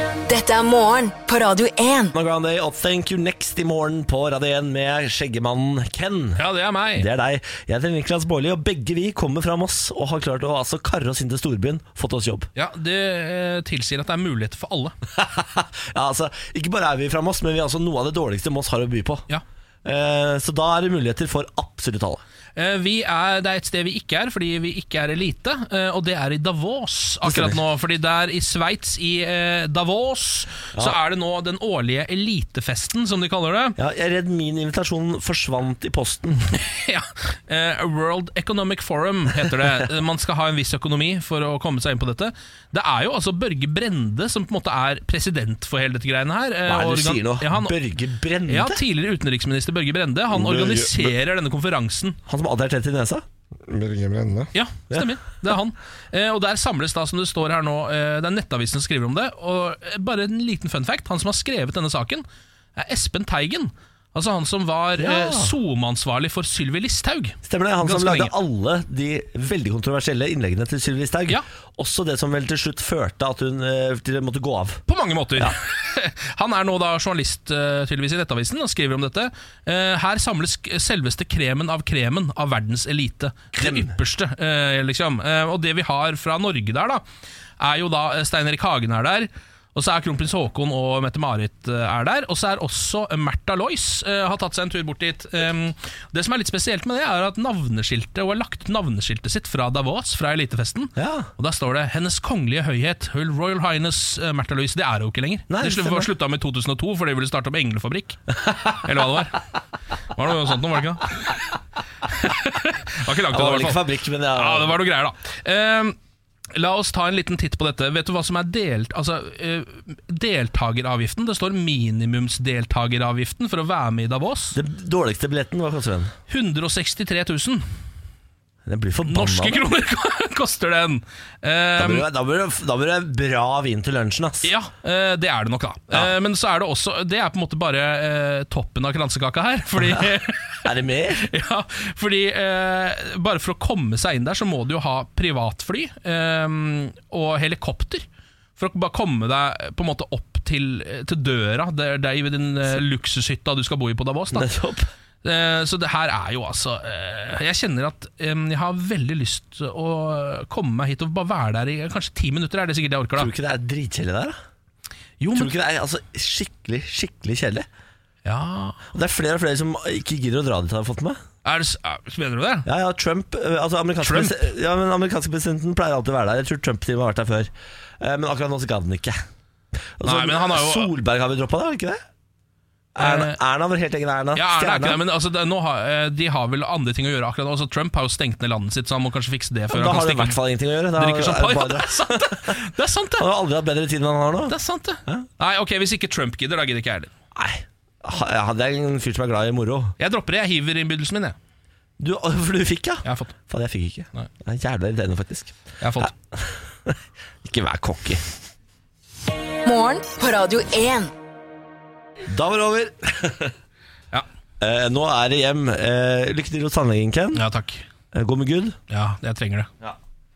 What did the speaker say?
Dette er morgen på Radio 1. Nå går han det i Thank You Next i morgen på Radio 1 med skjeggemannen Ken. Ja, det er meg. Det er deg. Jeg heter Niklas Baarli, og begge vi kommer fra Moss og har klart å altså, karre oss inn til storbyen, fått oss jobb. Ja, Det eh, tilsier at det er muligheter for alle. ja, altså, ikke bare er vi fra Moss, men vi er altså noe av det dårligste Moss har å by på. Ja Eh, så da er det muligheter for absolutt alle. Eh, Vi er, det er et sted vi ikke er, fordi vi ikke er elite, eh, og det er i Davos akkurat nå. Fordi der i Sveits, i eh, Davos, så er det nå den årlige elitefesten, som de kaller det. Ja, jeg er redd min invitasjon forsvant i posten. Ja. Eh, World Economic Forum heter det. Eh, Man skal ha en viss økonomi for å komme seg inn på dette. Det er jo altså Børge Brende som på en måte er president for hele dette greiene her. eh, Hva er det du organ- sier nå? Ja, han, Børge Brende? ja, tidligere utenriksminister Børge Brende. Han Børge- organiserer denne konferansen. Han som hadde er tett i nesa? Birger Brende. Ja, stemmer. Det er han. Eh, og der samles da, som det står her nå, eh, det er Nettavisen som skriver om det. Og eh, bare en liten fun fact. Han som har skrevet denne saken, er Espen Teigen. Altså han som var eh, SoMe-ansvarlig for Sylvi Listhaug. Stemmer det, Han som Ganske lagde lenge. alle de veldig kontroversielle innleggene til Sylvi Listhaug. Ja. Også det som vel til slutt førte at hun eh, til- måtte gå av. På mange måter. Han er nå da journalist eh, tydeligvis i Nettavisen og skriver om dette. Eh, Her samles k- selveste kremen av kremen av verdens elite. Det ypperste, eh, liksom. Eh, Og det vi har fra Norge der, da, er jo da eh, Stein Erik Hagen er der. Og så er kronprins Haakon og Mette-Marit eh, er der. Og så er også Märtha Lois eh, har tatt seg en tur bort dit. Eh, Det som er litt spesielt med det, er at navneskiltet Hun har lagt ut navneskiltet sitt fra Davos, fra elitefesten. Ja. Og der står det 'Hennes kongelige høyhet', Her Royal Highness eh, Märtha Louise. Det er hun ikke lenger. Nei, det slutt, stemmer. var slutta med i 2002, for de ville starte opp englefabrikk. Eller hva det var. Var det noe sånt noe, var det ikke det? Det var ikke langt Det var unna, i vel hvert ikke fall. fabrikk, men Ja, det var noe greier, da. Ehm, La oss ta en liten titt på dette. Vet du hva som er delt, altså, eh, deltageravgiften? Det står minimumsdeltageravgiften for å være med i Davos. Den dårligste billetten, hva koster den? 163 000 Den blir forbanna. norske da. kroner koster den. Da Um, blir det- Da blir det- da blir det bra vin til lunsjen, ass. Ja, eh, det er det nok, da. Eh, Men så er det også Det er på en måte bare eh, toppen av kransekaka her. Fordi, Er det mer? ja, fordi eh, bare for å komme seg inn der, så må du jo ha privatfly eh, og helikopter. For å bare komme deg eh, på en måte opp til, eh, til døra der, der i den eh, luksushytta du skal bo i på Davos. Da. Nettopp. Eh, Så det her er jo altså eh, Jeg kjenner at eh, jeg har veldig lyst til å komme meg hit og bare være der i eh, kanskje ti minutter. er det sikkert jeg orker Tror du da ikke det er dritkjedelig der, da? Jo, Tror du men, ikke det er altså, skikkelig, skikkelig kjedelig? ja Og det er flere og flere som ikke gidder å dra dit, har jeg fått med. Er det, s- er, mener du det? Ja, ja, Trump eh, altså amerikanske, Trump? presi- Ja, men amerikanske presidenten pleier alltid å være der. Jeg tror Trump til og med har vært der før. Eh, Men akkurat nå så gadd han ikke. Og så- Nei, men han har jo- Eh, Solberg har vi droppa, da? har vi Ikke det? Erna, Erna, vår helt egen Erna. Ja, er det er ikke Stjerna. det, men altså, det, nå har, eh, De har vel andre ting å gjøre akkurat nå. Altså, Trump har jo stengt ned landet sitt, så han må kanskje fikse det da før han har det i kan stikke hvert fall ingenting å gjøre. Da er drikke det champagne. Ja, bare- det er sant, det! Det er sant, det! Han har aldri hatt bedre tid enn han har nå. Det er sant, det. Nei, ok, Hvis ikke Trump gidder, da gidder ikke jeg heller. Nei, Ha- ja, det er en fyr som er glad i moro. Jeg dropper det. Jeg hiver innbydelsen min, jeg. Du, for du fikk, ja? Jeg har fått. Faen, jeg fikk ikke. Nei. Det er jævla irriterende, faktisk. Jeg har fått. Ikke vær cocky. Morgen på Radio 1. Da var det over. Ja. Eh, nå er det hjem. Eh, lykke til hos tannlegen, Ken. ja, takk. Eh, Gå med Gud. Ja, jeg trenger det.